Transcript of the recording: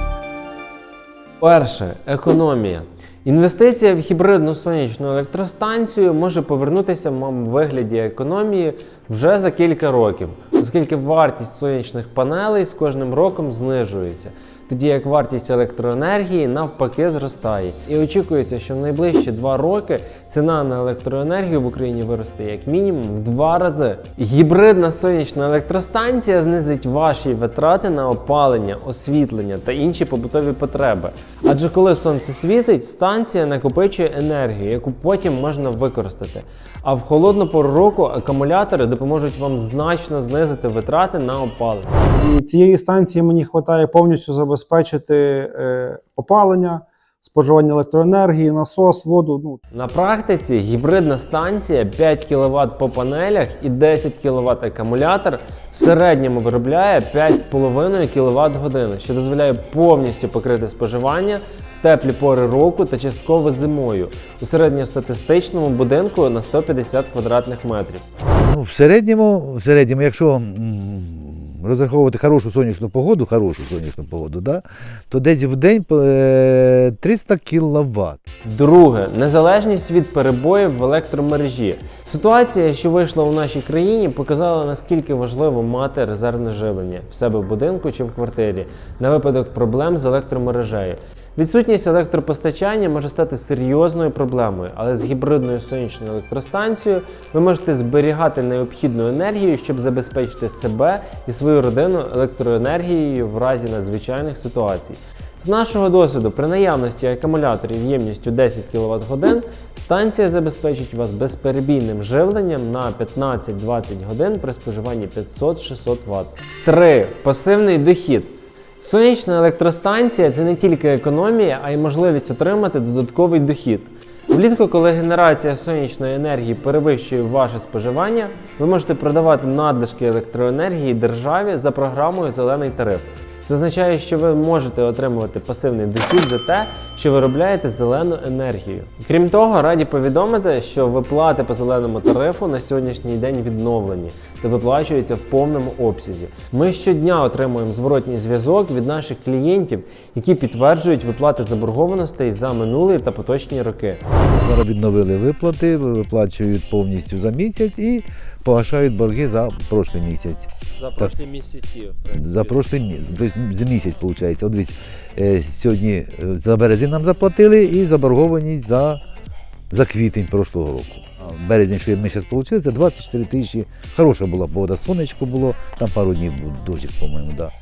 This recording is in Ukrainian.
Перше економія. Інвестиція в гібридну сонячну електростанцію може повернутися в вигляді економії вже за кілька років, оскільки вартість сонячних панелей з кожним роком знижується, тоді як вартість електроенергії навпаки зростає. І очікується, що в найближчі два роки ціна на електроенергію в Україні виросте як мінімум в два рази. Гібридна сонячна електростанція знизить ваші витрати на опалення, освітлення та інші побутові потреби. Адже коли сонце світить, станція накопичує енергію, яку потім можна використати. А в холодну пору року акумулятори допоможуть вам значно знизити витрати на опалення. І цієї станції мені вистачає повністю забезпечити е, опалення, споживання електроенергії, насос, воду. Ну, На практиці гібридна станція 5 кВт по панелях і 10 кВт акумулятор в середньому виробляє 5,5 кВт години, що дозволяє повністю покрити споживання теплі пори року та частково зимою у середньостатистичному будинку на 150 квадратних метрів. Ну, в середньому, в середньому, якщо розраховувати хорошу сонячну погоду, хорошу сонячну погоду, да, то десь в день е, 300 кВт. Друге незалежність від перебоїв в електромережі. Ситуація, що вийшла у нашій країні, показала наскільки важливо мати резервне живлення в себе в будинку чи в квартирі на випадок проблем з електромережею. Відсутність електропостачання може стати серйозною проблемою, але з гібридною сонячною електростанцією ви можете зберігати необхідну енергію, щоб забезпечити себе і свою родину електроенергією в разі надзвичайних ситуацій. З нашого досвіду, при наявності акумуляторів ємністю 10 кВт годин, станція забезпечить вас безперебійним живленням на 15-20 годин при споживанні 500-600 Вт. 3. Пасивний дохід. Сонячна електростанція це не тільки економія, а й можливість отримати додатковий дохід. Влітку, коли генерація сонячної енергії перевищує ваше споживання, ви можете продавати надлишки електроенергії державі за програмою Зелений тариф. Це означає, що ви можете отримувати пасивний дохід за те, що виробляєте зелену енергію. Крім того, раді повідомити, що виплати по зеленому тарифу на сьогоднішній день відновлені та виплачуються в повному обсязі. Ми щодня отримуємо зворотній зв'язок від наших клієнтів, які підтверджують виплати заборгованостей за минулі та поточні роки. Зараз відновили виплати, виплачують повністю за місяць і погашають борги за прошлий місяць. За прошлі місяці. За прошлий місяць, за місяць виходить. От дивіться, сьогодні е, за березень нам заплатили і заборгованість за, за квітень прошлого року. Березень, що ми зараз отримали, це 24 тисячі. Хороша була погода, сонечко було, там пару днів був дощик, по-моєму, да.